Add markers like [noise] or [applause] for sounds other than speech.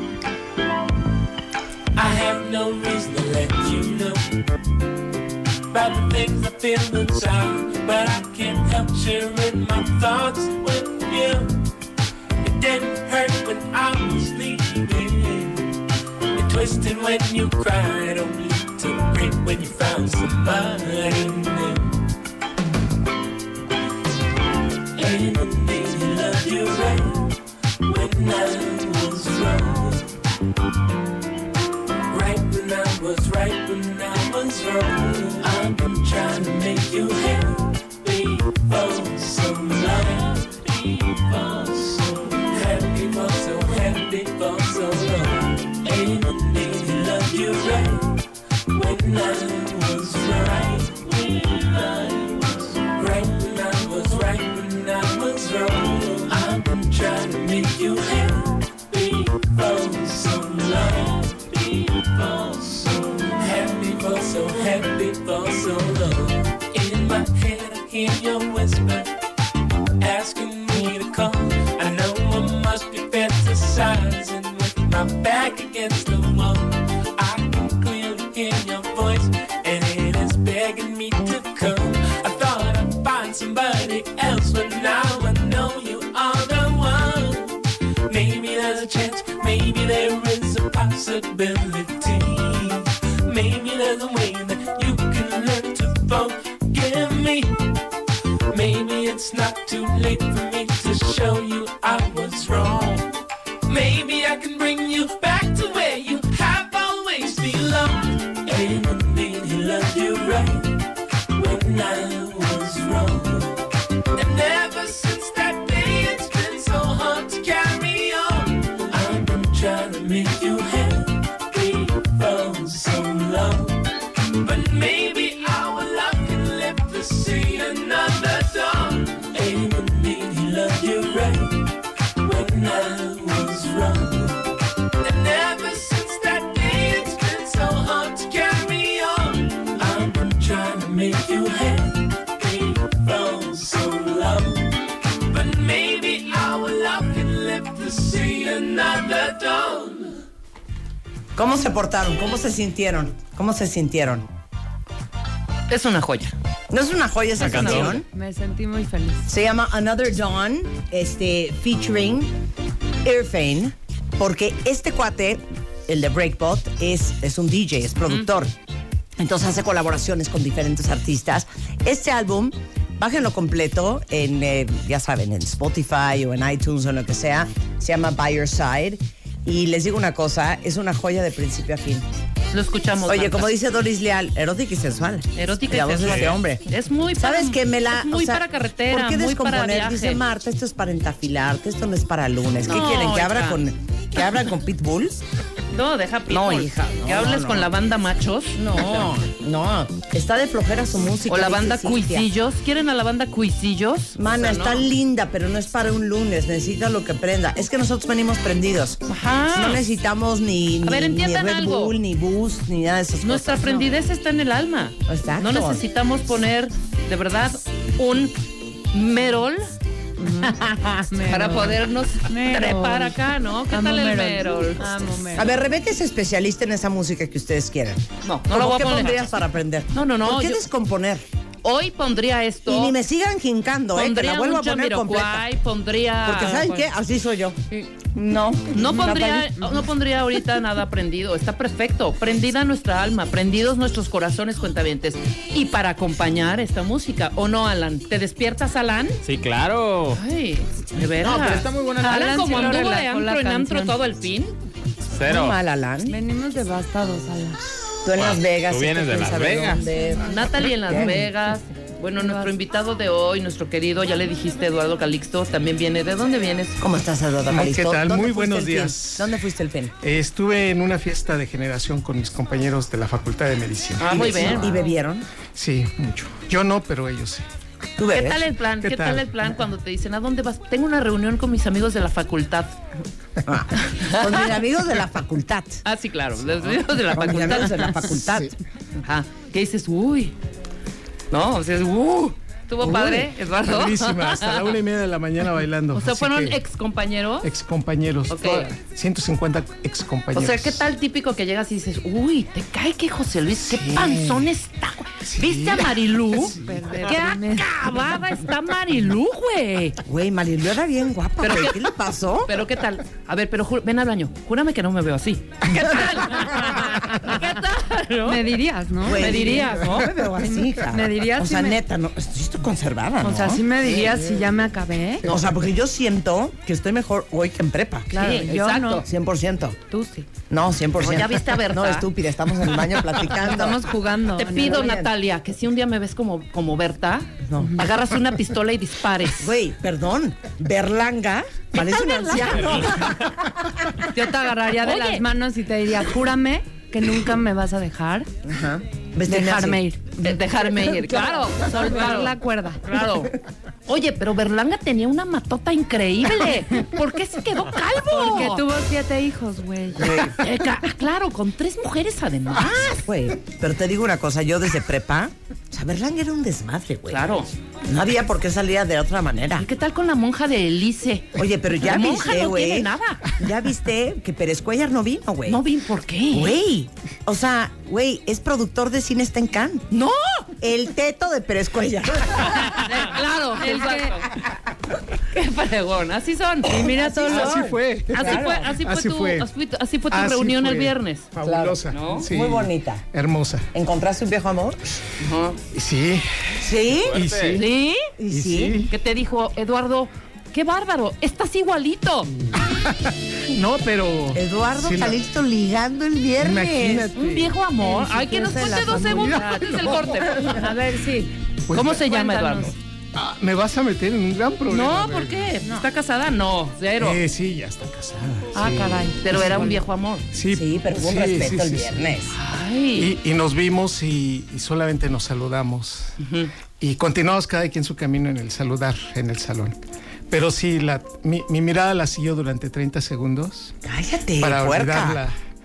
I have no reason to let you know about the things I feel inside, but I can't help sharing my thoughts with you. It didn't hurt when I was leaving. It twisted when you cried, only to break when you found somebody new. And indeed, he loved you right when I was wrong. Right when I was right when I was wrong. I've been trying to make you happy for so long. Happy for so long. Happy for so happy for so long. Ain't no need to love you right when I was right. When I was right when I was right when I was wrong. I've been trying to make you happy for so long. Happy for so happy for so happy for so long. In my head I hear your whisper, asking me to come. I know I must be fantasizing with my back against the wall. I can clearly hear your voice, and it is begging me to come. I thought I'd find somebody else, but now I know you are the one. Maybe there's a chance, maybe there is a possibility. Maybe there's a way that you can learn to forgive me. Maybe it's not too late for me to show you I was wrong. Maybe I can bring you back to where you have always belonged. And indeed, he loved you right when I was wrong. And ever since that day, it's been so hard to carry on. I've been trying to make you happy for so long. But maybe our love can live to see another dawn. Ain't no need to love you right when I was wrong. And ever since that day, it's been so hard to carry on. I've been trying to make you happy for so long. But maybe our love can live to see another dawn. ¿Cómo se portaron? ¿Cómo se sintieron? ¿Cómo se sintieron? es una joya. ¿No es una joya esa Es una- canción? Me sentí muy feliz. Se llama Another Dawn, este, featuring Irfane, porque este cuate, el de Breakbot, es, es un DJ, es productor. Entonces hace colaboraciones con diferentes artistas. Este álbum, bájenlo completo en, eh, ya saben, en Spotify o en iTunes o en lo que sea. Se llama By Your Side. Y les digo una cosa, es una joya de principio a fin. lo escuchamos. Oye, Marta. como dice Doris Leal, erótica y sensual. Erótica y La voz sensual. es de hombre. Es muy para- ¿Sabes que me la. es muy o sea, para carretera, ¿Por muy qué para descomponer? viaje. Dice Marta, esto es para entafilarte, esto no es para lunes. ¿Qué No, quieren? ¿Que hija. abra con, que abran con pitbulls? No, deja people. No, hija, no, que hables no, con no. la banda machos. No, no. Está de flojera su música. O la dice banda Cintia. Cuisillos. ¿Quieren a la banda Cuisillos? Mana, O sea, está no. linda, pero no es para un lunes. Necesita lo que prenda. Es que nosotros venimos prendidos. Ajá. No necesitamos ni, Ah. A ni, ver, ni entiendan Red algo. Bull, ni Boost, ni nada de esas Nuestra cosas. No. aprendidez está en el alma. No Exacto. necesitamos poner, de verdad, un merol [laughs] para podernos Merol. trepar acá, ¿no? ¿Qué Amo tal el Merol. merol? Amo Merol. A ver, Rebeca es especialista en esa música que ustedes quieren. No, no ¿Cómo lo voy a ¿Qué poner. pondrías para aprender? No, no, no, ¿Por qué yo- descomponer? Hoy pondría esto. Y ni me sigan jincando, ¿eh? Te pondría pues. la vuelvo un a poner completa. Jamiroquai, pondría... Porque ¿saben qué? Así soy yo. No. No pondría, no pondría ahorita nada prendido, está perfecto. Prendida nuestra alma, prendidos nuestros corazones cuentavientes. Y para acompañar esta música, ¿o no, Alan? ¿Te despiertas, Alan? Sí, claro. Ay, de veras. No, pero está muy buena la Alan, canción. como Alan sí lo anduvo de relajó la antro en antro canción. todo el fin. Cero. Muy mal, Alan. Venimos devastados, Alan. Tú en Las Vegas. Tú siempre vienes de quién Las sabe Vegas. dónde. Natalie en Las Bien. Vegas. Bueno, nuestro invitado de hoy, nuestro querido, ya le dijiste, Eduardo Calixto, también viene. ¿De dónde vienes? ¿Cómo estás, Eduardo ¿Qué Calixto? tal? ¿Dónde Muy fuiste buenos el fin? días. ¿Dónde fuiste el fin? Estuve en una fiesta de generación con mis compañeros de la Facultad de Medicina. Ah, muy ¿Y bien. bebieron? Sí, mucho. Yo no, pero ellos sí. ¿Tú ¿Qué bebes? tal el plan? ¿Qué, ¿Qué tal tal? el plan cuando te dicen, ¿a dónde vas? Tengo una reunión con mis amigos de la facultad. Con mis amigos de la facultad. Ah, sí, claro, [laughs] los amigos de la Con mis facultad. amigos de la facultad. Ajá. ¿Qué dices? Uy. No, o sea, es, uh. ¿Estuvo padre, Eduardo? Padrísima, hasta la una y media de la mañana bailando. ¿Ah, [laughs] O sea, Así fueron que, ex compañeros. excompañeros. Ok. toda- 150 O excompañeros. sea, ¿qué tal típico que llegas y dices, uy, te cae que José Luis, qué panzón está, güey? ¿Viste a [laughs] Marilú? ¡Qué acabada está Marilú, güey! Güey, Marilu era bien guapa. Pero güey. qué- ¿Qué le pasó? Pero qué tal, a ver, pero ju- ven al baño, júrame que no me veo así. [laughs] ¿Qué tal? ¿Qué tal? no? Me dirías, ¿no? Güey, Me dirías, ¿no? me veo así, hija. Me dirías O si sea, me- neta, no, estoy estoy conservada, ¿no? O sea, sí me dirías si ya me acabé. O sea, porque yo siento que estoy mejor hoy que en prepa. Claro, Sí, yo exacto. no. 100%. Tú sí. No, 100%. No, ya viste a Berta. No, estúpida, estamos en el baño platicando. Estamos jugando. Te ¿no? pido, Oye. Natalia, que si un día me ves como, como Berta, agarras una pistola y dispares. Güey, perdón, Berlanga parece un anciano. Yo te agarraría de Oye. las manos y te diría, júrame que nunca me vas a dejar Ajá. Vestirme así. dejarme ir. De- dejarme ir. [laughs] Claro, Soltar la cuerda. Claro. Oye, pero Berlanga tenía una matota increíble. ¿Por qué se quedó calvo? Porque tuvo siete hijos, güey. Eh, ca- ah, claro, con tres mujeres además. Güey, pero te digo una cosa, yo desde prepa, o sea, Berlanga era un desmadre, güey. Claro. No había por qué salir de otra manera. ¿Y Ah, qué tal con la monja de Elise? Oye, pero ya La monja viste, no güey. tiene nada. Ya viste que Pérez Cuellar no vino, güey. No vi por qué. Güey, o sea, güey, es productor de cine, está en Cannes. ¡No! El teto de Pérez [laughs] Cuellar. claro, El que- [laughs] Qué fregón, así son. mira Así solo. Así fue. Así fue, así fue Así tu, fue. así fue tu- así Ah, fue tu Así reunión fue. el viernes. Fabulosa. Claro, ¿no? sí. Muy bonita. Hermosa. ¿Encontraste un viejo amor? Y sí, Sí. y sí. ¿Sí? ¿Y Y sí? sí. ¿Qué te dijo Eduardo? ¡Qué bárbaro! ¡Estás igualito! No, pero. Eduardo sí la- Calixto ligando el viernes. Imagínate. Un viejo amor. Ay, que nos fiesta cuente de la dos segundos comunidad. antes del corte. A ver, sí. Pues, ¿Cómo se llama Eduardo? Cuéntanos. ah, me vas a meter en un gran problema. No, ¿por qué? No. ¿Está casada? No, cero. Eh, sí, ya está casada. Ah, sí. caray. Pero era un viejo amor. Sí, Sí, pero hubo un sí, respeto sí, el sí, sí. viernes. Ay. Y, y nos vimos y, y solamente nos saludamos. Y continuamos cada quien su camino en el saludar, en el salón. Pero sí, la, mi, mi mirada la siguió durante 30 segundos Cállate, para puerca. olvidarla.